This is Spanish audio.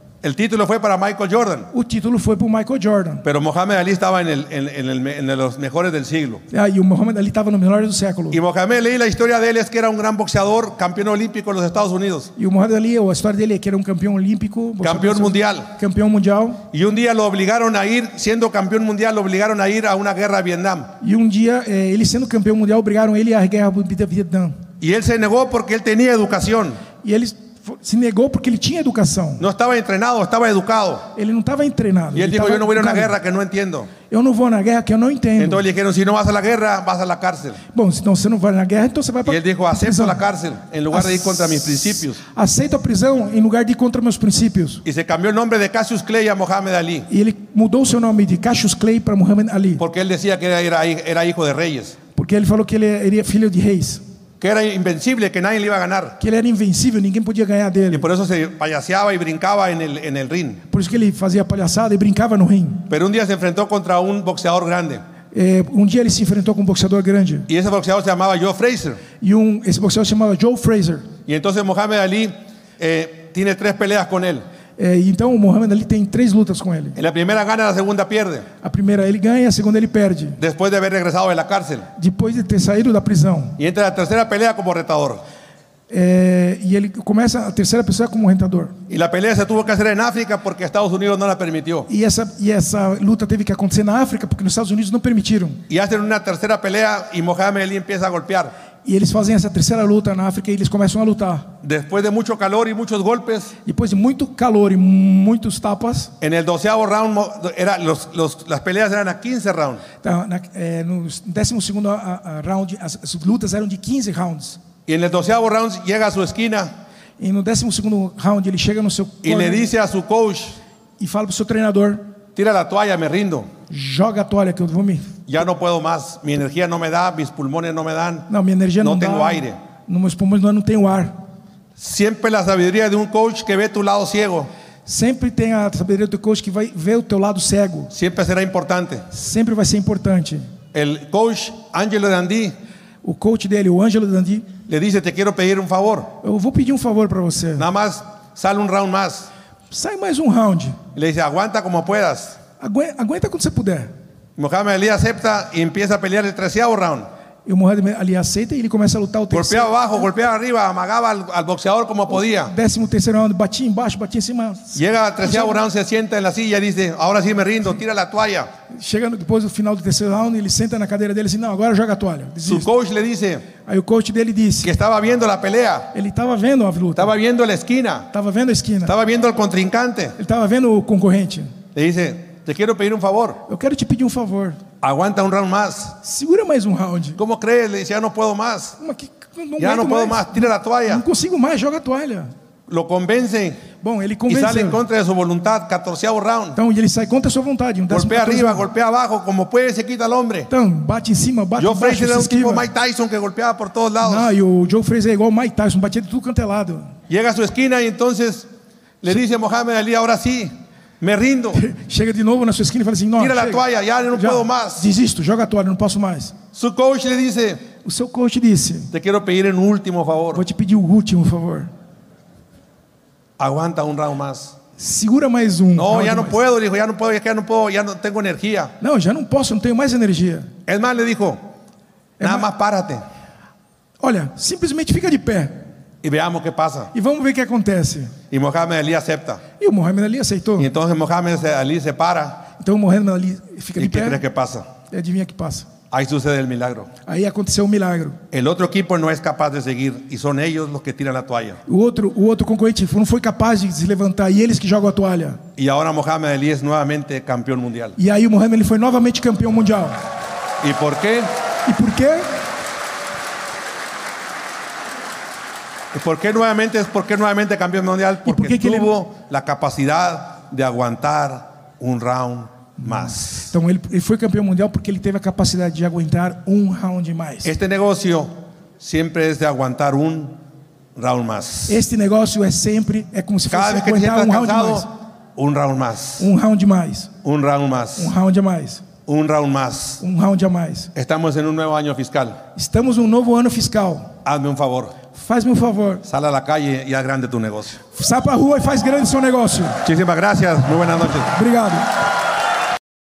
El título fue para Michael Jordan, O título foi para o Michael Jordan. pero Mohamed Ali estaba en, el- en- en el- en los mejores del siglo. Ah, e o Muhammad Ali estava no melhor do século. Y Mohamed Ali, la historia de él es que era un gran boxeador, campeón olímpico en los Estados Unidos. E o Muhammad Ali, a história dele é que era um campeão olímpico, Campeão mundial. campeão mundial. Y un día lo obligaron a ir, siendo campeón mundial, lo obligaron a ir a una guerra a Vietnam. E um dia, eh, ele sendo campeão mundial, obrigaram ele à guerra do Vietnã. Y él se negó porque él tenía educación. E ele fo- se negou porque ele tinha educação. No estaba entrenado, estaba educado. Ele não estava entrenado. Y él ele dijo, tava yo no voy a ir a una educado. guerra Então que no entiendo. Eu não vou na guerra que eu não entendo. Entonces le dijeron, si no vas a la guerra, vas a la cárcel. Bom, se não você não vai na guerra, então você vai Y para él dijo, acepto la cárcel en lugar de ir contra mis principios. Aceito a prisão em lugar de ir contra meus princípios. Y se cambió el nombre de Cassius Clay a Mohamed Ali, E ele mudou seu nome de Cassius Clay para Muhammad Ali, porque él decía que era, era, era hijo de reyes, porque ele falou que ele era filho de reis, que era invencible, que nadie le iba a ganar. que ele era invencível, ninguém podia ganhar Y dele. por eso se payaseaba y brincaba en el, en el ring. Por isso que ele fazia palhaçada e brincava no rim. Pero un día se enfrentó contra un boxeador grande. É, um dia ele se enfrentou com um boxeador grande Y ese boxeador se llamaba Joe Fraser. e um esse boxeador se chamava Joe Fraser. Y entonces Mohamed Ali eh, tiene tres peleas con él. É, e então o Muhammad Ali tem três lutas com ele. En la primera gana, en la segunda pierde, A primeira ele ganha, a segunda ele perde. después de haber regresado de la cárcel. Depois de ter saído da prisão, Y entra a la tercera pelea como retador. é, e ele começa a terceira pessoa é como rentador. Y la pelea se tuvo que hacer en África porque Estados Unidos no la permitió. E essa, e essa luta teve que acontecer na África, porque nos Estados Unidos não permitiram. Y hacen una tercera pelea y Mohamed Ali empieza a golpear. E eles fazem essa terceira luta na África e eles começam a lutar. Después de mucho calor y muchos golpes, Depois de muito calor e muitos tapas, en el doceavo round Mo- era, los- los- las peleas eran a 15 rounds. tá, na, é, no 12 round, as, as lutas eram de 15 rounds. Y en el doceavo round llega a su esquina E no 12 round ele chega no seu y le corner dice a su coach, e fala pro seu treinador: tira la toalla, me rindo. joga a toalha que eu vou me. Ya no puedo más, mi energía no me da, mis pulmones no me dan. Não, minha energia não, Não tenho dá, aire. Nos meus pulmões não, não tenho ar. Siempre la sabiduría de un coach que ve tu lado ciego, Sempre tem a sabedoria do teu coach que vai ver o teu lado cego. siempre será importante. Sempre vai ser importante. El coach Angelo Dandí O coach dele, o Ângelo Dandi, le dice, te quiero pedir un favor, eu vou pedir um favor para você. nada más sale un round más. Sai mais um round. Le dice, aguanta como puedas. Aguen- Aguenta quando você puder. Mohamed Ali acepta y empieza a pelear el treceavo round. E o Mohamed Ali aceita e ele começa a lutar o terceiro. Golpeaba abajo, golpeaba arriba, amagaba al, al boxeador como podía. Décimo terceiro round, batia embaixo, batia em cima. Llega al treceavo round, se sienta en la silla y dice, ahora sí me rindo, tira la toalla. Chega no- depois do final do terceiro round, ele senta na cadeira dele assim, não, agora joga a toalha. Su Desisto. coach le dice Aí o coach dele que disse, estaba viendo la pelea, ele estava vendo a luta, estaba viendo la esquina, estava vendo a esquina, estaba viendo al contrincante. ele estava vendo o concorrente. Le dice, te quiero pedir un favor, Eu quero te pedir um favor, aguanta un round más. segura mais um round. ¿Cómo crees? Le dice, ya no puedo más, Mas que- não, ya no aguento puedo mais. más, tira la não toalla. consigo mais, joga a toalha. Lo convence Bom, ele y sale en convenceu. contra de su voluntad, catorceavo round. Então, e ele sai contra a sua vontade. Um décimo Golpea catorze arriba, round. golpea abajo, como puede se quita al hombre. Então, bate em cima, bate Joe embaixo, Frazier se era un tipo esquiva. Mike Tyson que golpeaba por todos lados. Ah, e o Joe Fraser é igual o Mike Tyson, batia de tudo canto é lado. Llega a su esquina y entonces le dice a Mohamed Ali, ahora sí, me rindo. Chega de novo na sua esquina e fala assim: não, Tira la chega. toalla, ya no Já, puedo más. Desisto, joga a toalha, não posso mais. Su coach le dice, O seu coach disse: te quiero pedir un último favor, Vou te pedir o último favor. aguanta un round más. Segura mais um. No, round ya no mais. puedo, le dijo, ya no puedo, ya no puedo, ya no tengo energía. Não, já não posso, não tenho mais energia. Es más, le dijo, nada más párate Olha, simplesmente fica de pé y veamos qué pasa. e vamos ver o que acontece. Y Mohamed Ali acepta. E o Mohamed Ali aceitou. Y entonces Mohamed Ali se para Então o Mohamed Ali fica y de ¿qué crees pé que pasa? e adivinha que passa. Ahí sucede el milagro. Aí aconteceu um milagre. El otro equipo no es capaz de seguir y son ellos los que tiran la toalla. O outro, o outro concorrente não foi capaz de se levantar e eles que jogam a toalha. Y ahora Mohamed Ali es nuevamente campeón mundial. E aí o Mohamed ele foi novamente campeão mundial. ¿Y por qué? E por quê? ¿Y ¿Por qué nuevamente es por qué nuevamente campeão mundial? por Porque qué que le- tuvo la capacidad de aguantar un round más. Então ele, ele foi campeão mundial porque ele teve a capacidade de aguentar um round mais. Este negocio siempre es de aguantar un round más. Este negócio é sempre é como se fosse Cada vez que te aguentar sientas um round mais. cansado, un round más, Um round mais, un round más, um round a mais, un round más. um round a mais. Estamos en un nuevo año fiscal. Estamos num novo ano fiscal. Hazme un favor, Faz-me um favor. sal a la calle y haz grande tu negocio. Sai pra rua e faz grande seu negócio. Muchísimas gracias, muy buenas noches. Obrigado.